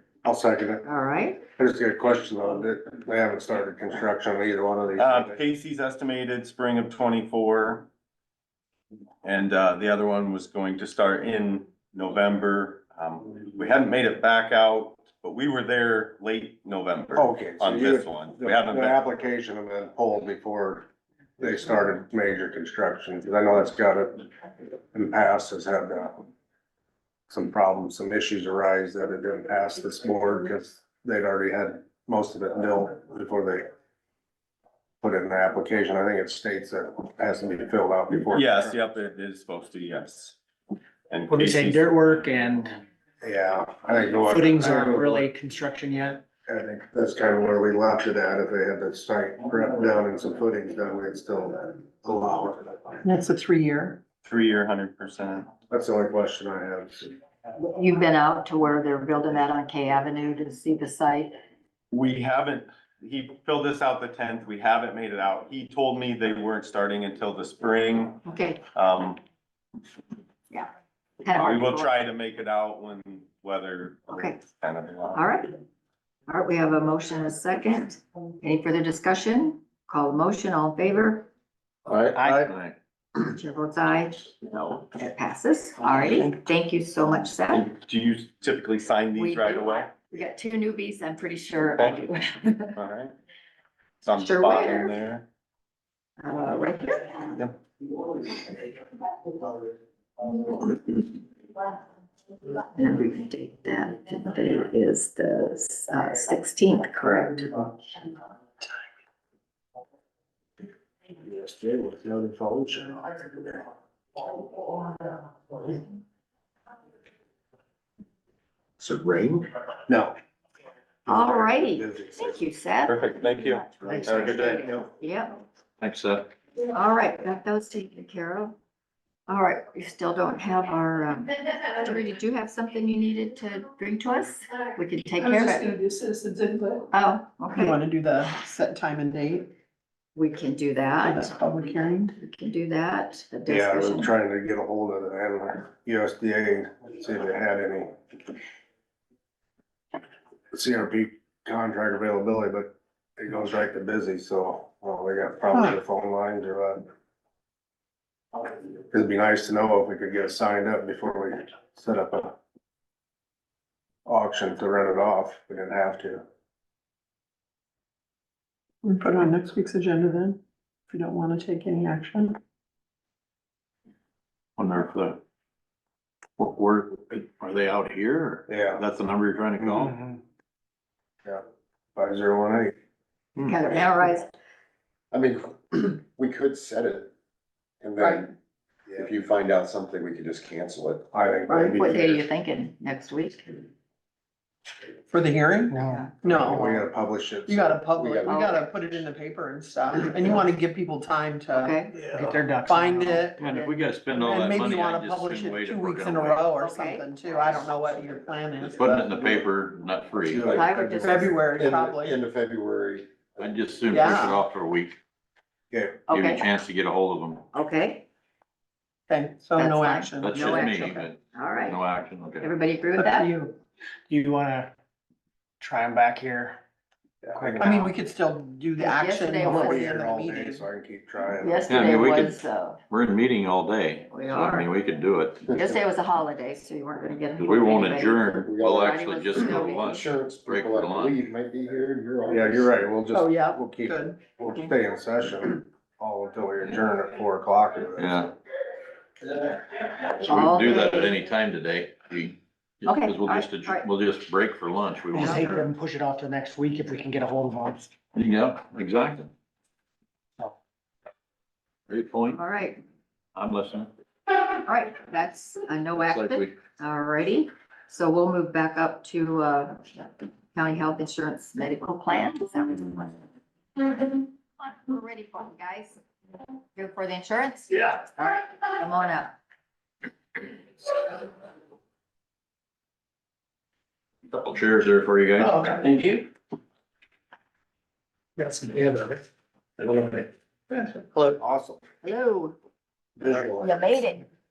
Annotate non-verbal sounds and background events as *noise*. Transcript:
I'll second it. all right, I just got a question on it. They haven't started construction on either one of these. Uh, have they? Casey's estimated spring of twenty-four. And, uh, the other one was going to start in November. Um, we hadn't made it back out, but we were there late November Okay, Oh, so on you, this one. the, We haven't the been, application had been pulled before they started major construction, because I know that's got it in the past has had, uh, some problems, some issues arise that it didn't pass this board, because they'd already had most of it built before they put in the application. I think it states that it has to be filled out before. yes, yep, it is supposed to, yes. And What do you say, Casey's- dirt work and Yeah, I think. what- footings aren't really construction yet? I think that's kind of where we left it at, if they had the site prepped down and some footings done, we'd still allow it. that's a three-year. Three-year, hundred percent. That's the only question I have. You've been out to where they're building that on K Avenue to see the site? We haven't, he filled this out the tenth. We haven't made it out. He told me they weren't starting until the spring. Okay. Um, kind of We will hardcore. try to make it out when weather. Okay. Kind of. All right. All right, we have a motion and a second. Any further discussion? Call the motion, all in favor? I, I, Chair votes aye. No, that passes. All righty, thank you so much, Seth. do you typically sign We these right do. away? We got two newbies, I'm pretty sure I do. *laughs* All right. Some Sure spot will. in there. Uh, right here? Yep. And we can date that, today is the uh, sixteenth, correct? is it rain? No. All righty, thank you, Seth. Perfect, thank you. Much Have a good day. appreciated. Yep, Thanks, Seth. all right, got those taken care of. All right, we still don't have our, um, Doreen, did you have something you needed to bring to us? We can take I was care of just it. gonna do citizens input. Oh, You okay, wanna do the set time and date we can do for that. the public hearing? We can do that. the Yeah, I was discussion. trying to get a hold of the USDA, see if they had any CRP contract availability, but it goes right to busy, so, well, they got probably the phone lines or what. It'd be nice to know if we could get it signed up before we set up a auction to rent it off. We didn't have to. We put it on next week's agenda then, if you don't wanna take any action. Wonder if the, what, where, are they out here? Yeah. or That's the number you're trying to call? Yeah, five zero one eight. Got it memorized. I mean, we could set it. And then if you find out something, we could just cancel it. I think. that'd be What day are fair. you thinking? Next week? For the hearing? No. We No, gotta publish it. you gotta public, We you gotta put it in the paper and stuff, and you wanna give people time to Okay, Get their ducks. in a find row. it. And if we gotta spend all And that maybe you money, I wanna just publish soon it wait if two we're weeks in gonna a wait. row or Okay. something too, I don't know what your plan is. Putting it in the paper, not free. Yeah. I would just- February End, probably, end of February. I'd just soon push it Yeah. off for a week, Okay, give you a okay, chance to get a hold of them. okay, okay, so That's no fine. action. That's No just me, action. but all right. no action, okay. Everybody agree with Up to that? you. Do you wanna try them back here? quick I mean, now? we could still do the action Yesterday before was- the we end here of the all day, meeting. so I can keep trying. Yesterday we could- was, uh, We're in meeting all day, We so I are. mean, we could do it. *laughs* yesterday was a holiday, so you weren't gonna get. We won't anybody. adjourn, we'll actually just go to Okay. lunch. Insurance Break people, for I lunch. believe, might be here and you're on. Yeah, you're right, we'll Oh, just, yeah, we'll keep, good. we'll stay in session all until we adjourn at four o'clock. Yeah. So All we can do that at day. any time today. We- Okay, Cause we'll all just, right, adj- all right. we'll just break for lunch. We We Just won't. take it adjourn. and push it off to next week if we can get a hold of them. Yeah, exactly. Great point. All right, I'm listening. all right, that's a no It's like action. we- Alrighty, so we'll move back up to, uh, county health insurance medical plan. Is that what you want? We're ready for it, guys. Go for the insurance? Yeah. Alright, come on up. Couple chairs there for you guys. Okay, thank you. Got some air of it. A little bit. Awesome. Hello, Visualize. you made it.